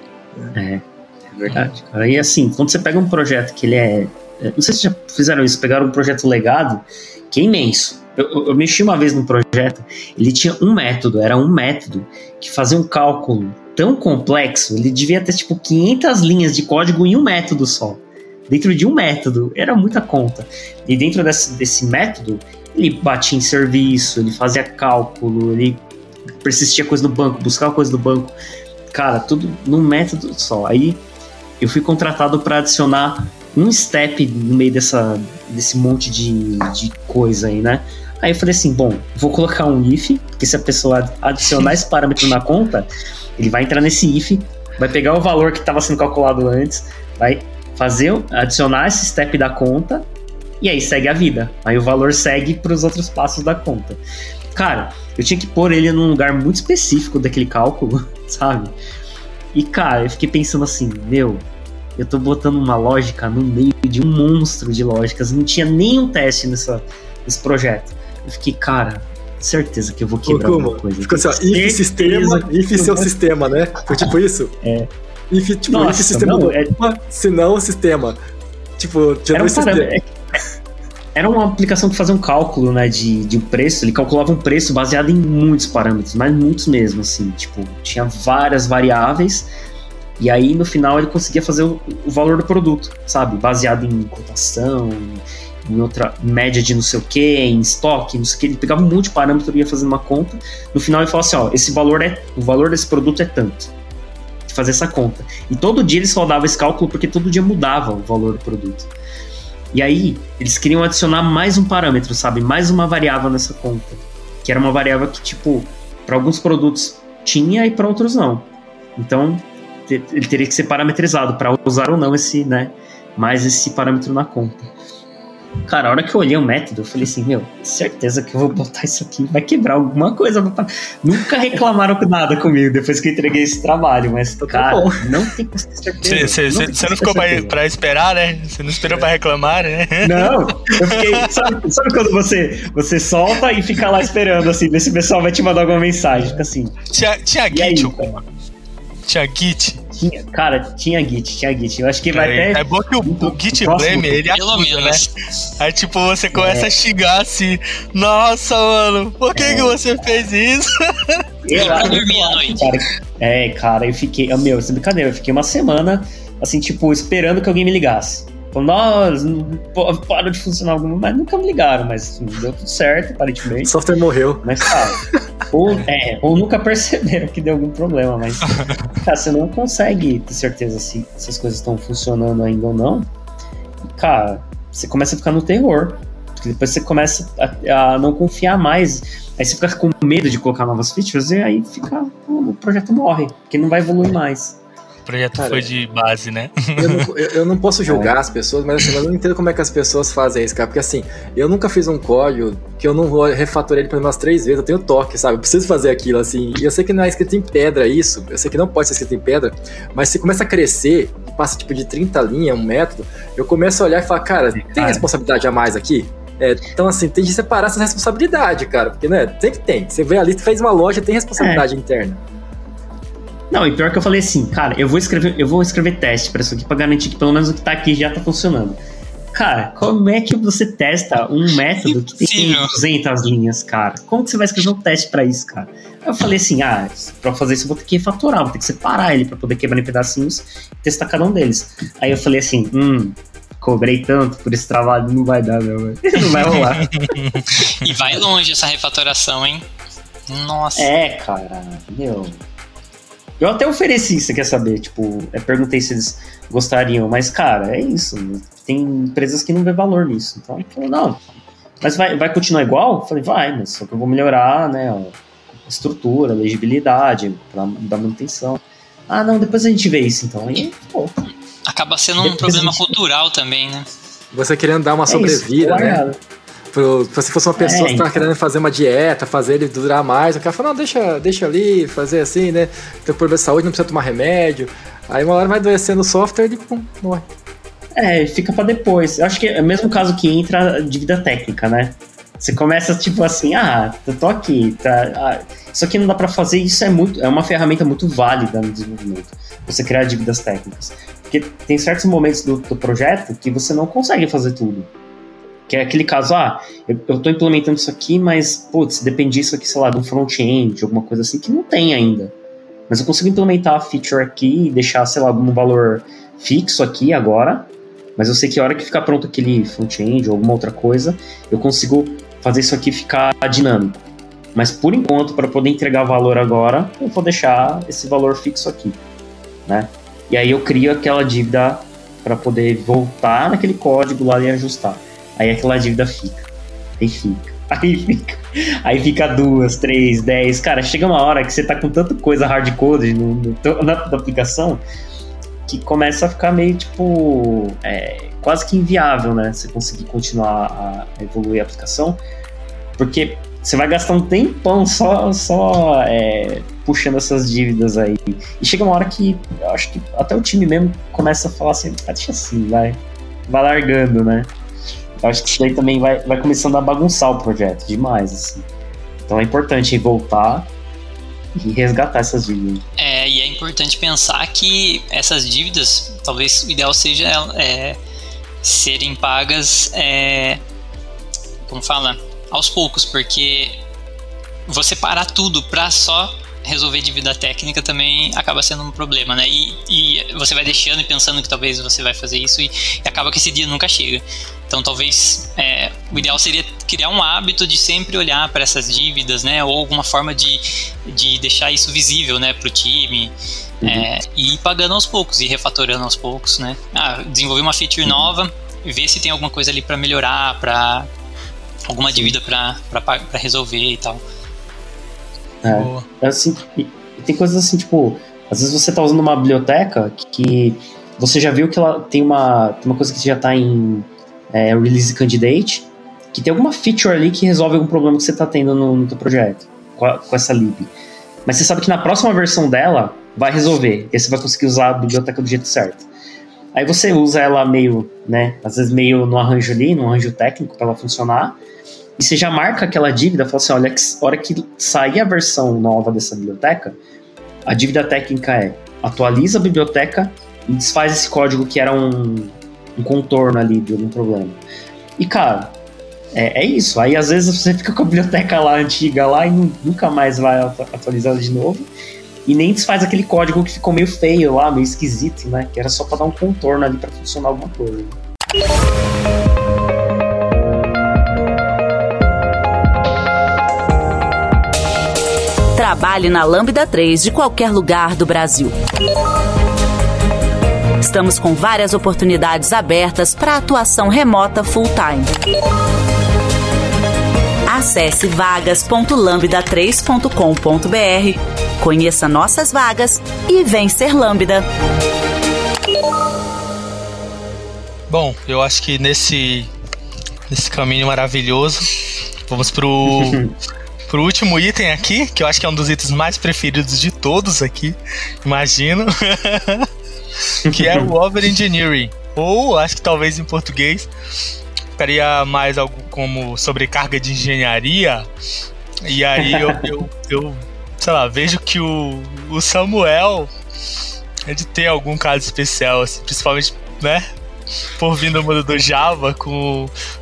É, é verdade, cara. E assim, quando você pega um projeto que ele é. é não sei se já fizeram isso, pegaram um projeto legado, que é imenso. Eu, eu, mexi uma vez no projeto, ele tinha um método, era um método que fazia um cálculo tão complexo, ele devia ter tipo 500 linhas de código em um método só. Dentro de um método, era muita conta. E dentro desse, desse método, ele batia em serviço, ele fazia cálculo, ele persistia coisa no banco, buscava coisa do banco. Cara, tudo num método só. Aí eu fui contratado para adicionar um step no meio dessa, desse monte de, de coisa aí, né? Aí eu falei assim, bom, vou colocar um if, porque se a pessoa adicionar esse parâmetro na conta, ele vai entrar nesse if, vai pegar o valor que estava sendo calculado antes, vai fazer, adicionar esse step da conta e aí segue a vida. Aí o valor segue para os outros passos da conta. Cara, eu tinha que pôr ele num lugar muito específico daquele cálculo, sabe? E cara, eu fiquei pensando assim, meu, eu tô botando uma lógica no meio de um monstro de lógicas, não tinha nenhum teste nessa, nesse projeto. Eu fiquei, cara, certeza que eu vou quebrar Ô, alguma coisa. Ficou assim, ó, if sistema, if seu sistema, né? Foi tipo isso? É. If, tipo, Nossa, if sistema não, é... se não sistema. Tipo, tinha dois um. É era uma aplicação que fazia um cálculo, né, de, de um preço, ele calculava um preço baseado em muitos parâmetros, mas muitos mesmo, assim, tipo, tinha várias variáveis, e aí no final ele conseguia fazer o, o valor do produto, sabe, baseado em cotação, em outra média de não sei o que, em estoque, não sei o que. Ele pegava um monte de parâmetro e ia fazendo uma conta. No final ele falava assim: ó, esse valor é. O valor desse produto é tanto. Fazer essa conta. E todo dia eles rodavam esse cálculo porque todo dia mudava o valor do produto. E aí, eles queriam adicionar mais um parâmetro, sabe? Mais uma variável nessa conta. Que era uma variável que, tipo, para alguns produtos tinha e para outros não. Então, ele teria que ser parametrizado para usar ou não esse, né? Mais esse parâmetro na conta. Cara, a hora que eu olhei o método, eu falei assim, meu, certeza que eu vou botar isso aqui, vai quebrar alguma coisa. Nunca reclamaram nada comigo depois que eu entreguei esse trabalho, mas, tá cara, bom. não tem certeza. Você não ficou pra, pra, esperar, né? Você não esperou é. pra reclamar, né? Não, eu fiquei. Sabe, sabe quando você, você solta e fica lá esperando, assim, ver se o pessoal vai te mandar alguma mensagem? Fica assim. Tinha, tinha Git, tinha Git. Tinha, cara, tinha Git, tinha Git. Eu acho que vai é, até. É bom que o, o Git Blame, ele acusa, né? Aí, tipo, você começa é. a xingar assim: Nossa, mano, por que, é. que você fez isso? Eu, eu dormir à noite. Cara, é, cara, eu fiquei. Meu, essa brincadeira, eu fiquei uma semana, assim, tipo, esperando que alguém me ligasse. Nós, parou de funcionar alguma, mas nunca me ligaram, mas assim, deu tudo certo, aparentemente. O software morreu. Mas, cara, ou, é, ou nunca perceberam que deu algum problema, mas, cara, você não consegue ter certeza se, se as coisas estão funcionando ainda ou não. Cara, você começa a ficar no terror. Porque depois você começa a, a não confiar mais. Aí você fica com medo de colocar novas features e aí fica. O projeto morre, porque não vai evoluir mais. O projeto Cara, foi de base, né? Eu não, eu, eu não posso julgar as pessoas, mas assim, eu não entendo como é que as pessoas fazem isso, cara. Porque assim, eu nunca fiz um código que eu não vou refatorar ele pelo menos três vezes, eu tenho toque, sabe? Eu preciso fazer aquilo, assim. E eu sei que não é escrito em pedra isso, eu sei que não pode ser escrito em pedra, mas se começa a crescer, passa tipo de 30 linhas, um método, eu começo a olhar e falar, cara, tem responsabilidade a mais aqui? É, então, assim, tem que separar essa responsabilidade, cara. Porque, né, sempre tem. Você vê ali, fez uma loja, tem responsabilidade é. interna. Não, e pior que eu falei assim, cara, eu vou escrever, eu vou escrever teste para isso aqui para garantir que pelo menos o que tá aqui já tá funcionando. Cara, como é que você testa um método que tem 200 linhas, cara? Como que você vai escrever um teste para isso, cara? Aí eu falei assim, ah, para fazer isso eu vou ter que refatorar, vou ter que separar ele para poder quebrar em pedacinhos e testar cada um deles. Aí eu falei assim, hum, cobrei tanto por esse trabalho, não vai dar, meu, não vai rolar. e vai longe essa refatoração, hein? Nossa. É, cara, meu. Eu até ofereci, você quer saber? Tipo, eu perguntei se eles gostariam, mas, cara, é isso. Tem empresas que não vê valor nisso. Então, ele falou, não. Mas vai, vai continuar igual? Eu falei, vai, mas só que eu vou melhorar, né, a estrutura, a legibilidade, pra dar manutenção. Ah, não, depois a gente vê isso, então. Aí, pô. Acaba sendo um problema gente... cultural também, né? Você querendo dar uma é sobrevida, isso, né? Pro, se fosse uma pessoa é, que tá então. querendo fazer uma dieta, fazer ele durar mais, o cara fala, não, deixa, deixa ali, fazer assim, né? Tem problema de saúde, não precisa tomar remédio. Aí uma hora vai adoecendo o software e pum, morre. É, fica para depois. Eu acho que é o mesmo caso que entra a dívida técnica, né? Você começa tipo assim, ah, eu tô aqui, tá, ah, isso aqui não dá para fazer, isso é muito, é uma ferramenta muito válida no desenvolvimento. Você criar dívidas técnicas. Porque tem certos momentos do, do projeto que você não consegue fazer tudo. Que é aquele caso, ah, eu, eu tô implementando isso aqui, mas, putz, depende disso aqui, sei lá, de um front-end, alguma coisa assim, que não tem ainda. Mas eu consigo implementar a feature aqui e deixar, sei lá, algum valor fixo aqui agora, mas eu sei que a hora que ficar pronto aquele front-end ou alguma outra coisa, eu consigo fazer isso aqui ficar dinâmico. Mas por enquanto, para poder entregar valor agora, eu vou deixar esse valor fixo aqui, né? E aí eu crio aquela dívida para poder voltar naquele código lá e ajustar. Aí aquela dívida fica. Aí fica. Aí fica. Aí fica duas, três, dez. Cara, chega uma hora que você tá com tanta coisa hardcode no, no, na, na aplicação que começa a ficar meio tipo. É, quase que inviável, né? Você conseguir continuar a evoluir a aplicação. Porque você vai gastar um tempão só, só é, puxando essas dívidas aí. E chega uma hora que eu acho que até o time mesmo começa a falar assim, ah, deixa assim, vai. Vai largando, né? Eu acho que isso daí também vai, vai começando a bagunçar o projeto demais, assim. Então é importante voltar e resgatar essas dívidas. É, e é importante pensar que essas dívidas, talvez o ideal seja é, serem pagas, é, como fala, aos poucos, porque você parar tudo para só resolver dívida técnica também acaba sendo um problema, né? E, e, você vai deixando e pensando que talvez você vai fazer isso e, e acaba que esse dia nunca chega. Então, talvez é, o ideal seria criar um hábito de sempre olhar para essas dívidas, né? Ou alguma forma de, de deixar isso visível, né, para o time. Uhum. É, e ir pagando aos poucos e refatorando aos poucos, né? Ah, desenvolver uma feature uhum. nova, ver se tem alguma coisa ali para melhorar, para alguma dívida para resolver e tal. É, é assim, tem coisas assim, tipo, às vezes você tá usando uma biblioteca que, você já viu que ela tem uma, tem uma coisa que já tá em é, release candidate, que tem alguma feature ali que resolve algum problema que você está tendo no, no teu projeto com, a, com, essa lib. Mas você sabe que na próxima versão dela vai resolver, e aí você vai conseguir usar a biblioteca do jeito certo. Aí você usa ela meio, né, às vezes meio no arranjo ali, no arranjo técnico para ela funcionar, e você já marca aquela dívida, fala assim, olha, que hora que sair a versão nova dessa biblioteca, a dívida técnica é atualiza a biblioteca e desfaz esse código que era um, um contorno ali de algum problema. E cara, é, é, isso. Aí às vezes você fica com a biblioteca lá antiga lá e nunca mais vai atualizar de novo. E nem desfaz aquele código que ficou meio feio lá, meio esquisito, né? Que era só para dar um contorno ali para funcionar alguma coisa. Trabalhe na Lambda 3 de qualquer lugar do Brasil. Estamos com várias oportunidades abertas para atuação remota full-time. Acesse vagas.lambda3.com.br, conheça nossas vagas e vem ser Lambda. Bom, eu acho que nesse, nesse caminho maravilhoso, vamos pro, pro último item aqui, que eu acho que é um dos itens mais preferidos de todos aqui, imagino. que é o Over Engineering. Ou, acho que talvez em português, ficaria mais algo como sobrecarga de engenharia. E aí eu, eu, eu sei lá, vejo que o, o Samuel é de ter algum caso especial, assim, principalmente, né? Por vir do mundo do Java com